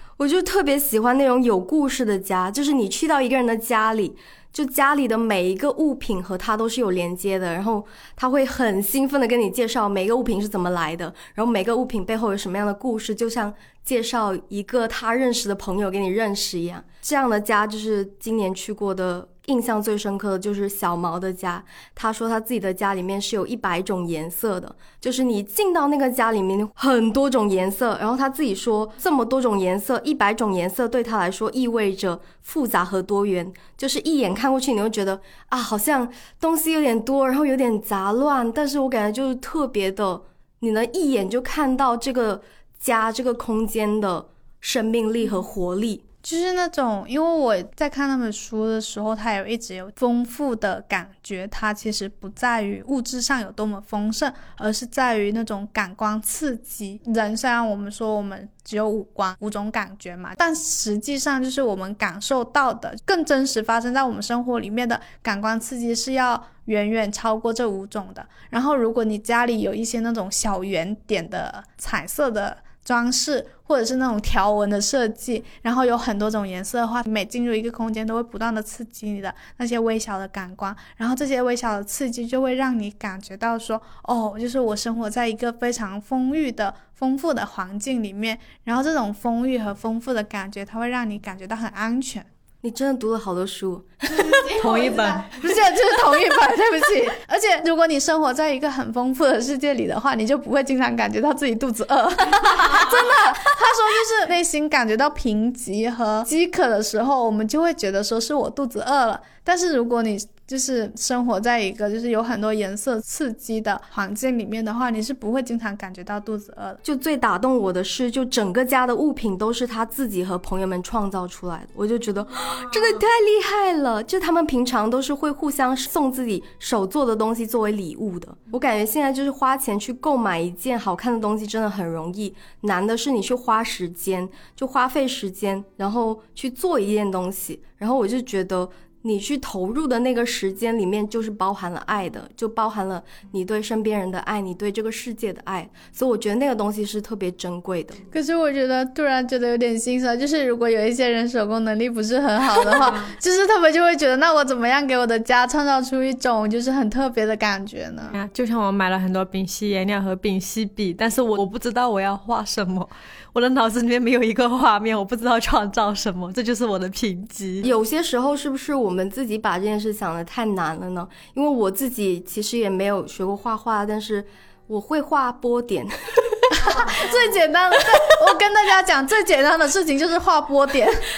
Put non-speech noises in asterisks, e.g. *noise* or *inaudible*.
我就特别喜欢那种有故事的家，就是你去到一个人的家里。就家里的每一个物品和他都是有连接的，然后他会很兴奋的跟你介绍每个物品是怎么来的，然后每个物品背后有什么样的故事，就像介绍一个他认识的朋友给你认识一样。这样的家就是今年去过的。印象最深刻的就是小毛的家。他说他自己的家里面是有一百种颜色的，就是你进到那个家里面很多种颜色。然后他自己说，这么多种颜色，一百种颜色对他来说意味着复杂和多元。就是一眼看过去，你会觉得啊，好像东西有点多，然后有点杂乱。但是我感觉就是特别的，你能一眼就看到这个家这个空间的生命力和活力。就是那种，因为我在看那本书的时候，它有一直有丰富的感觉。它其实不在于物质上有多么丰盛，而是在于那种感官刺激。人虽然我们说我们只有五官、五种感觉嘛，但实际上就是我们感受到的更真实发生在我们生活里面的感官刺激是要远远超过这五种的。然后，如果你家里有一些那种小圆点的彩色的。装饰或者是那种条纹的设计，然后有很多种颜色的话，每进入一个空间都会不断的刺激你的那些微小的感官，然后这些微小的刺激就会让你感觉到说，哦，就是我生活在一个非常丰裕的、丰富的环境里面，然后这种丰裕和丰富的感觉，它会让你感觉到很安全。你真的读了好多书，*laughs* 同一本。*laughs* 不是，就是同一本，*laughs* 对不起。而且，如果你生活在一个很丰富的世界里的话，你就不会经常感觉到自己肚子饿。真的，他说就是内心感觉到贫瘠和饥渴的时候，我们就会觉得说是我肚子饿了。但是如果你就是生活在一个就是有很多颜色刺激的环境里面的话，你是不会经常感觉到肚子饿的。就最打动我的是，就整个家的物品都是他自己和朋友们创造出来的，我就觉得真的 *gasps* *gasps* 太厉害了。就他们平常都是会互相送自己手做的东西作为礼物的。我感觉现在就是花钱去购买一件好看的东西真的很容易，难的是你去花时间，就花费时间，然后去做一件东西。然后我就觉得。你去投入的那个时间里面，就是包含了爱的，就包含了你对身边人的爱，你对这个世界的爱，所以我觉得那个东西是特别珍贵的。可是我觉得突然觉得有点心酸，就是如果有一些人手工能力不是很好的话，*laughs* 就是他们就会觉得，那我怎么样给我的家创造出一种就是很特别的感觉呢？就像我买了很多丙烯颜料和丙烯笔，但是我我不知道我要画什么。我的脑子里面没有一个画面，我不知道创造什么，这就是我的贫瘠。有些时候是不是我们自己把这件事想的太难了呢？因为我自己其实也没有学过画画，但是我会画波点。*laughs* 最简单的，我跟大家讲，最简单的事情就是画波点。